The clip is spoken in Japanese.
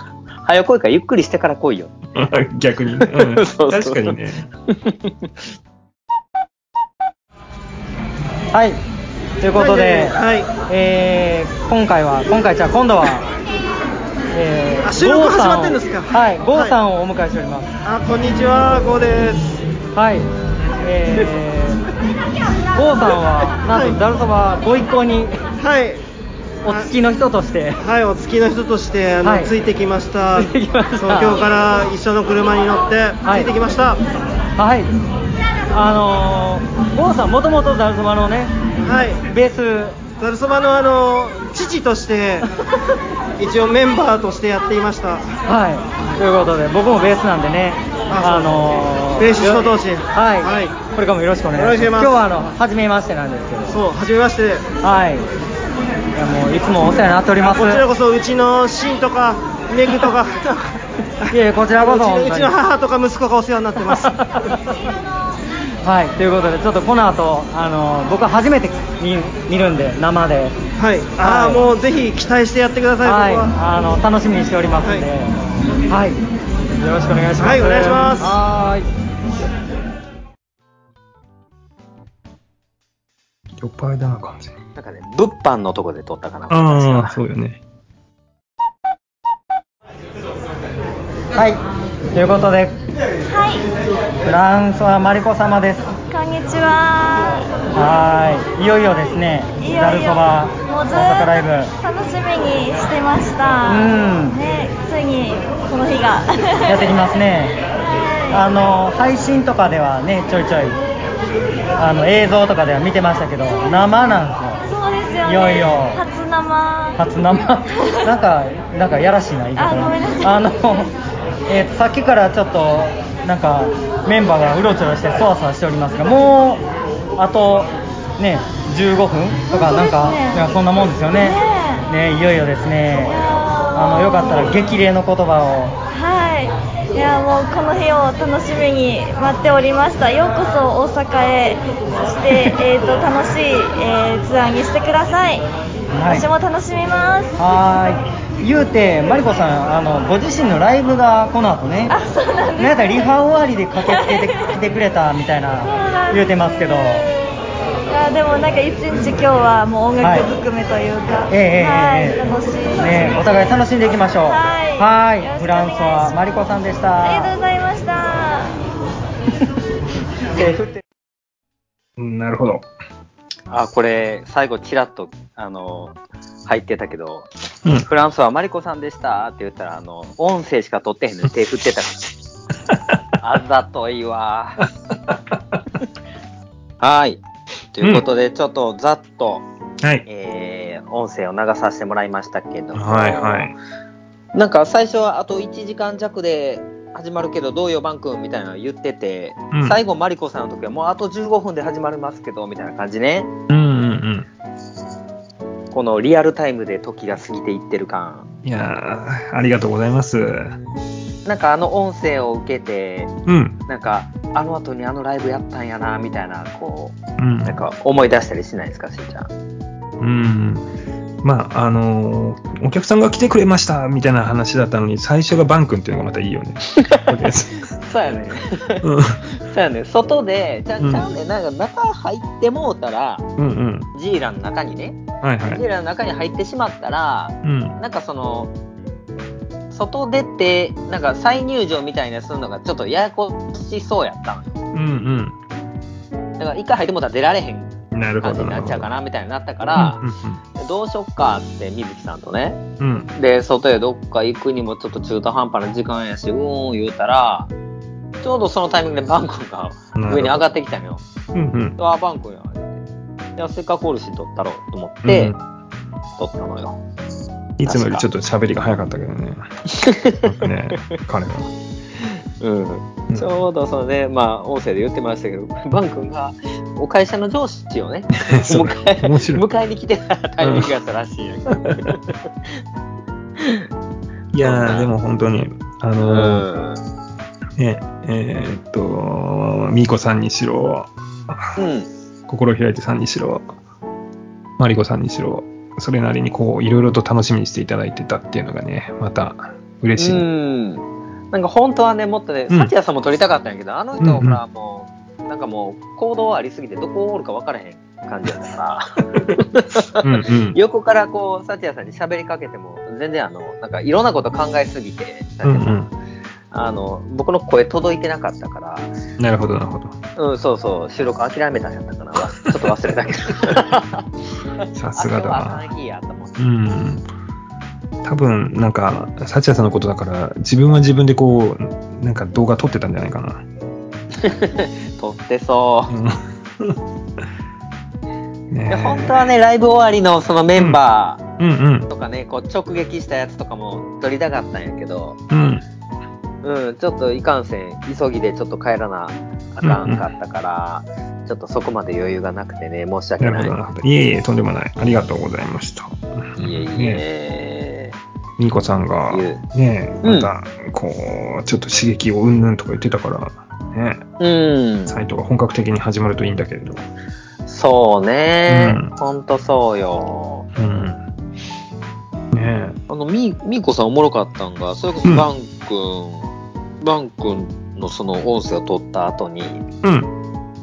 はよ来いから、ゆっくりしてから来いよ。 逆にね。うん そうそう確かにね。はいということで、はいえー今回は今回じゃあ今度は、えあ収録郷さ始まってんですかはいはい郷さんをお迎えしておりますあこんにちはゴーですはい、えー、郷さんはなんはといざるそばご一行にはいお付きの人としてはいお付きの人としてあの、はいついてきましたついてきました東京から一緒の車に乗って、はいついてきましたはいあのー、郷さんもともとざるそばのねはいベースざるそばのあの父として一応メンバーとしてやっていましたはいということで僕もベースなんでねああのー、ベーシスト同士はい、はいこれからもよろしくお願いしおます願いします今日はあの初めましてなんですけどそう初めましてはい。いやもういつもお世話になっております。こちらこそうちのシンとかメグとかいやいやこちらこそう本当ちのにうちの母とか息子がお世話になってます はい、ということで、ちょっとこの後、あの僕は初めて見見るんで、生で、はい、あはあいもうぜひ期待してやってください、はい、そこはあの楽しみにしておりますんで、ははい、よろしくお願いします。はいお願いしますはーい。酔っ払いだな、完全に。なんかね、物販のとこで撮ったかな。あ あ、そうよね。はい、ということで、はフランスはマリコ様です。い、こんにちは。はーい、いよいよですね、いよいよざるそばもう大ず阪ライブ。ーっと楽しみにしてました。うんね、ついにこの日がやってきますね。 はあの配信とかではねちょいちょいあの映像とかでは見てましたけど生なんいですよそうですよね。いよいよ初生。初 生なんかなんかやらしいな言い方あごめんなさいあの、えーとさっきからちょっとなんかメンバーがうろちょろしてそわそわしておりますがもうあとね15分とか本当ですねなんか、いやそんなもんですよねねねいよいよですねいやーあのよかったら激励の言葉はい。いやもうこの日を楽しみに待っておりました。ようこそ大阪へ、そして えっと楽しい、えーツアーにしてください。い私も楽しみます。をはーい言うてマリコさんあのご自身のライブがこの後ねあ、そうなんです。なんかリハ終わりで駆けつけてきてくれたみたいな言うてますけど、いややーでもなんか一日今日はもう音楽含めというか、ええええはい、ええ楽しい一日ね、お互い楽しんでいきましょう。はいはいよろしくフお願ラいしまンすスはマリコさんでした。ありがとうございました。手振ってうんなるほど。あ、これ、最後、ちらっと、あの、入ってたけど、うん。フランスはマリコさんでしたって言ったら、あの、音声しか撮ってへんのに手振って たから。あざといわ。 はい。ということで、ちょっとざっと、はい。えー、音声を流させてもらいましたけどもはいはい。なんか最初はあと1時間弱で始まるけどどうよバン君みたいなの言ってて、うん最後マリコさんの時はもうあと15分で始まりますけどみたいな感じねうんうんうん。このリアルタイムで時が過ぎていってる感いやーありがとうございます。うなんかあの音声を受けてん。なんかあの後にあのライブやったんやなみたいなこううんなんか思い出したりしないですかしんちゃんうん。まあ、あのーお客さんが来てくれましたみたいな話だったのに、最初がバン君っていうのがまたいいよね。そうやね うんそうやね外でちゃうんんちゃんねなんか中入ってもうたらうんうん。ジーラの中にねはいはジーい。ラの中に入ってしまったらうん。なんかその外出てなんか再入場みたいなするのがちょっとややこしそうやったのようんだから一回入ってもうたら出られへんうん。なるほ感じど。になっちゃうかなるなみたいになったかほら、ど。どうしよっかって水木さんとねうんうんうん。で外へどっか行くにもちょっと中途半端な時間やしうーん言うたらちょうどそのタイミングでバンコンが上に上がってきたのようんうん。あバンコンやっていやせっかくおるし取ったろうと思って、うん取ったのよいつもよりちょっと喋りが早かったけどね。なんかね、彼は。うん、ちょうどそのね、まあ、音声で言ってましたけど、バン君がお会社の上司をね、 そう迎え面白い迎えに来てたタイミングやったらしいんやけど、いやー、でも本当に、あうのーんね、えーっと、ミーコさんにしろ、うん心開いてさんにしろ、マリコさんにしろ、それなりにこう、いろいろと楽しみにしていただいてたっていうのがね、また嬉しい。うん、なんか本当はね、もっとね、うんサチヤさんも撮りたかったんやけど、あの人、うんうんほら、もう、なんかもう、行動ありすぎて、どこおるか分からへん感じやったから、 うんうん。横からこう、サチヤさんに喋りかけても、全然、あの、なんかいろんなこと考えすぎて、サうチんヤさんうあの僕の声届いてなかったから、ん。なるほど、なるほど。うん、そうそう、収録諦めたんやったかな。ちょっと忘れたけど。 さすがだあ今日なはあかん日やと思って。うん。多分、なんか、サチヤさんのことだから、自分は自分でこう、なんか動画撮ってたんじゃないかな。撮ってそう。ねいえや本当はね、ライブ終わりのそのメンバうんうんーとかね、こう直撃したやつとかも撮りたかったんやけど、うんうん、ちょっといかんせん、急ぎでちょっと帰らなあかんかったから、ちょっとそこまで余裕がなくてね、申し訳なるほない。どなるほどいえいえとんでもないありがとうございましたいえいねえ。みーこさんがいえねうまんたこうちょっと刺激をうんぬんとか言ってたからねうん、サイトが本格的に始まるといいんだけれどそうねうん。ほんとそうよ。うんねあの、み、みーこさんおもろかったんが、それこそうんバン君、バン君のその音声を取った後に、えうん